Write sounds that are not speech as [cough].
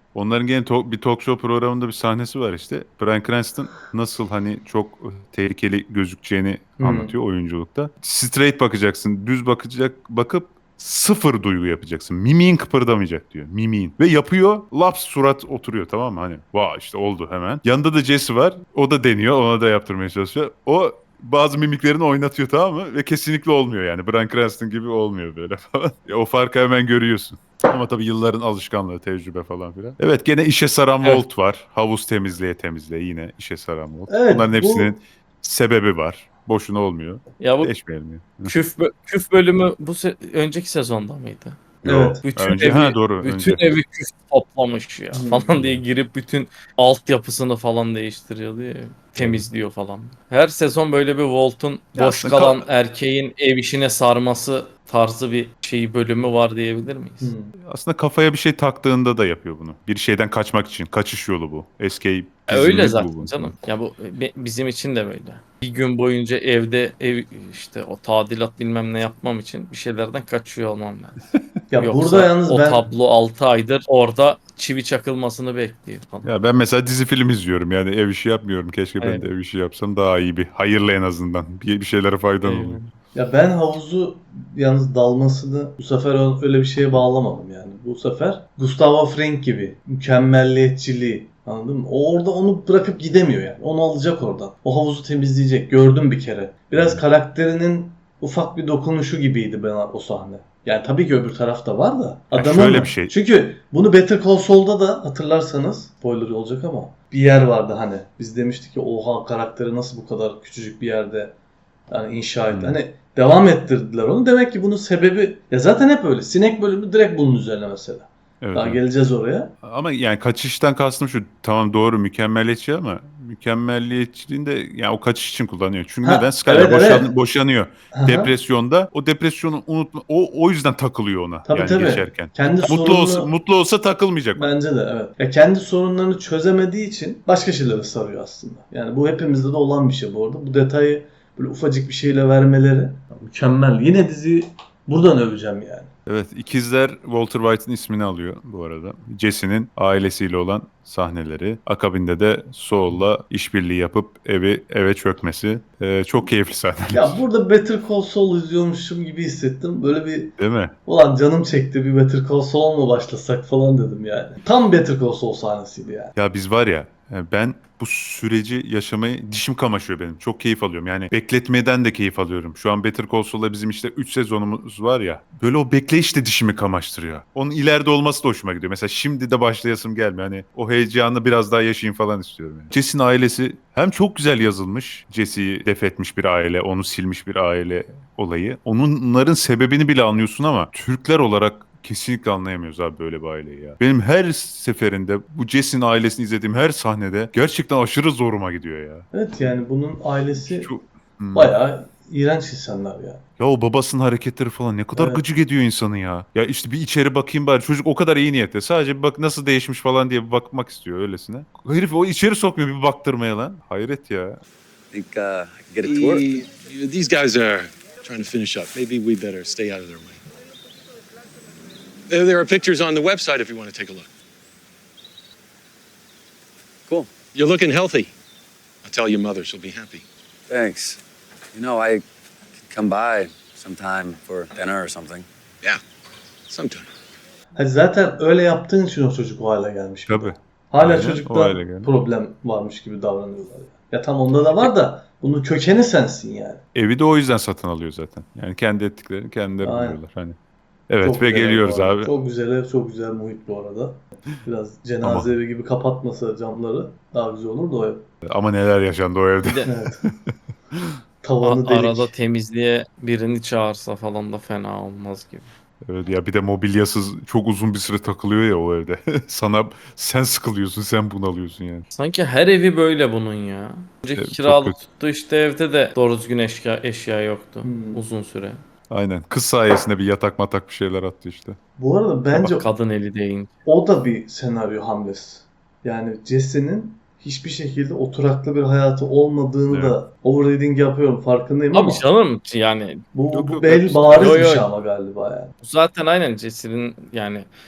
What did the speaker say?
Onların gene to- bir talk show programında bir sahnesi var işte. Bryan Cranston nasıl hani çok tehlikeli gözükeceğini Hı. anlatıyor oyunculukta. Straight bakacaksın, düz bakacak bakıp sıfır duygu yapacaksın. Mimiğin kıpırdamayacak diyor. Mimiğin. Ve yapıyor. Laps surat oturuyor tamam mı? Hani vah işte oldu hemen. Yanında da Jesse var. O da deniyor. Ona da yaptırmaya çalışıyor. O bazı mimiklerini oynatıyor tamam mı? Ve kesinlikle olmuyor yani. Bryan Cranston gibi olmuyor böyle [laughs] falan. Ya o farkı hemen görüyorsun. Ama tabii yılların alışkanlığı, tecrübe falan filan. Evet gene işe saran Evet. Walt var. Havuz temizliğe temizliğe yine işe saran Walt. Evet, Bunların bu- hepsinin sebebi var. Boşuna olmuyor. Ya bu Değişmeyelim ya. küf, bö- küf bölümü bu se- önceki sezonda mıydı? Evet. Bütün Önce- evi, ha, doğru, bütün önce. evi küf toplamış ya Hmm. falan diye girip bütün altyapısını falan değiştiriyor diye temizliyor falan. Her sezon böyle bir Walt'un Ya boş kalan ka- erkeğin ev işine sarması tarzı bir şey bölümü var diyebilir miyiz? Hmm. Aslında kafaya bir şey taktığında da yapıyor bunu. Bir şeyden kaçmak için. Kaçış yolu bu. Escape. E, Öyle zaten bu. canım. Ya bu bi- bizim için de böyle. Bir gün boyunca evde ev işte o tadilat bilmem ne yapmam için bir şeylerden kaçıyor olmam lazım. [laughs] Ya Yoksa burada yalnız o ben tablo 6 aydır orada çivi çakılmasını bekliyor falan. Ya ben mesela dizi film izliyorum. Yani ev işi yapmıyorum. Keşke ben Evet. de ev işi yapsam daha iyi bir. Hayırlı en azından. Bir, bir şeylere faydalı Eyvallah. olur. Ya ben havuzu yalnız dalmasını bu sefer öyle bir şeye bağlamadım yani. Bu sefer Gustavo Fring gibi mükemmelliyetçiliği anladın mı? O orada onu bırakıp gidemiyor yani. Onu alacak oradan. O havuzu temizleyecek. Gördüm bir kere. Biraz karakterinin ufak bir dokunuşu gibiydi bana o sahne. Yani tabii ki öbür tarafta var da. Adamın şöyle bir şey. Çünkü bunu Better Call Saul'da da hatırlarsanız spoiler olacak ama bir yer vardı hani. Biz demiştik ki oha karakteri nasıl bu kadar küçücük bir yerde yani inşa etti. Hmm. Hani devam ettirdiler onu. Demek ki bunun sebebi ya zaten hep öyle. Sinek bölümü direkt bunun üzerine mesela. Evet, Daha evet. geleceğiz oraya. Ama yani kaçıştan kastım şu. Tamam doğru mükemmelliyetçi ama mükemmelliyetçiliğini de yani o kaçış için kullanıyor. Çünkü Ha, neden? Skyler evet, boşan- evet. boşanıyor. Aha. Depresyonda. O depresyonu unutma. O, o yüzden takılıyor ona. Tabii, yani tabii. geçerken. Kendi Mutlu sorununu olsa, mutlu olsa takılmayacak. bence de evet. Ya kendi sorunlarını çözemediği için başka şeylere sarıyor aslında. Yani bu hepimizde de olan bir şey bu arada. Bu detayı böyle ufacık bir şeyle vermeleri mükemmel. Yine dizi Buradan öveceğim yani. Evet ikizler Walter White'ın ismini alıyor bu arada. Jesse'nin ailesiyle olan sahneleri. Akabinde de Saul'la işbirliği yapıp evi eve çökmesi. Ee, çok keyifli sahneler. Ya burada Better Call Saul izliyormuşum gibi hissettim. Böyle bir Değil mi? ulan canım çekti bir Better Call Saul mu başlasak falan dedim yani. Tam Better Call Saul sahnesiydi yani. Ya biz var ya e, ben bu süreci yaşamayı dişim kamaşıyor benim. Çok keyif alıyorum. Yani bekletmeden de keyif alıyorum. Şu an Better Call Saul'da bizim işte 3 sezonumuz var ya. Böyle o bekleyiş de dişimi kamaştırıyor. Onun ileride olması da hoşuma gidiyor. Mesela şimdi de başlayasım gelmiyor. Hani o heyecanı biraz daha yaşayayım falan istiyorum. Yani. Jesse'nin ailesi hem çok güzel yazılmış. Jesse'yi def etmiş bir aile, onu silmiş bir aile olayı. Onların sebebini bile anlıyorsun ama Türkler olarak kesinlikle anlayamıyoruz abi böyle bir aileyi ya. Benim her seferinde bu Jesse'nin ailesini izlediğim her sahnede gerçekten aşırı zoruma gidiyor ya. Evet yani bunun ailesi Çok... Hmm. bayağı iğrenç insanlar ya. Ya o babasının hareketleri falan ne kadar Evet. gıcık ediyor insanı ya. Ya işte bir içeri bakayım bari. Çocuk o kadar iyi niyette. Sadece bir bak nasıl değişmiş falan diye bir bakmak istiyor öylesine. Herif o içeri sokmuyor bir baktırmaya lan. Hayret ya. Think uh, I can get it to work? Hey, These guys are trying to finish up. Maybe we better stay out of their way. There, there are pictures on the website if you want to take a look. Cool. You're looking healthy. I'll tell your mother; she'll be happy. Thanks. You know, I could come by sometime for dinner or something. Sometime. Hani zaten öyle yaptığın için o çocuk o hale gelmiş. Tabii. Hala Aynen, o çocukta hale geldi. problem varmış gibi davranıyorlar. Ya. ya tam onda da var da bunun kökeni sensin yani. Evi de o yüzden satın alıyor zaten. Yani kendi ettiklerini kendileri Aynen. buluyorlar. Hani. Evet Çok ve geliyoruz abi. Çok güzel, çok güzel muhit bu arada. Biraz cenaze evi gibi kapatmasa camları daha güzel olur da o ev. Ama neler yaşandı o evde. Evet. [laughs] Tavanı a- delik. arada temizliğe birini çağırsa falan da fena olmaz gibi. Evet ya bir de mobilyasız çok uzun bir süre takılıyor ya o evde. [laughs] Sana sen sıkılıyorsun, sen bunalıyorsun yani. Sanki her evi böyle bunun ya. Önceki Evet, çok kiralık kötü. tuttu işte evde de doğru düzgün eşya, eşya yoktu Hmm. uzun süre. Aynen. Kız sayesinde bir yatak matak bir şeyler attı işte. Bu arada bence Bak kadın eli deyince. o da bir senaryo hamlesi. Yani Jesse'nin hiçbir şekilde oturaklı bir hayatı olmadığını Evet. da overreading yapıyorum farkındayım ama Abi canım yani bu, Yok, bu yok, belli yok. bariz Yo, bir yo. şey ama galiba yani. zaten aynen Cesir'in yani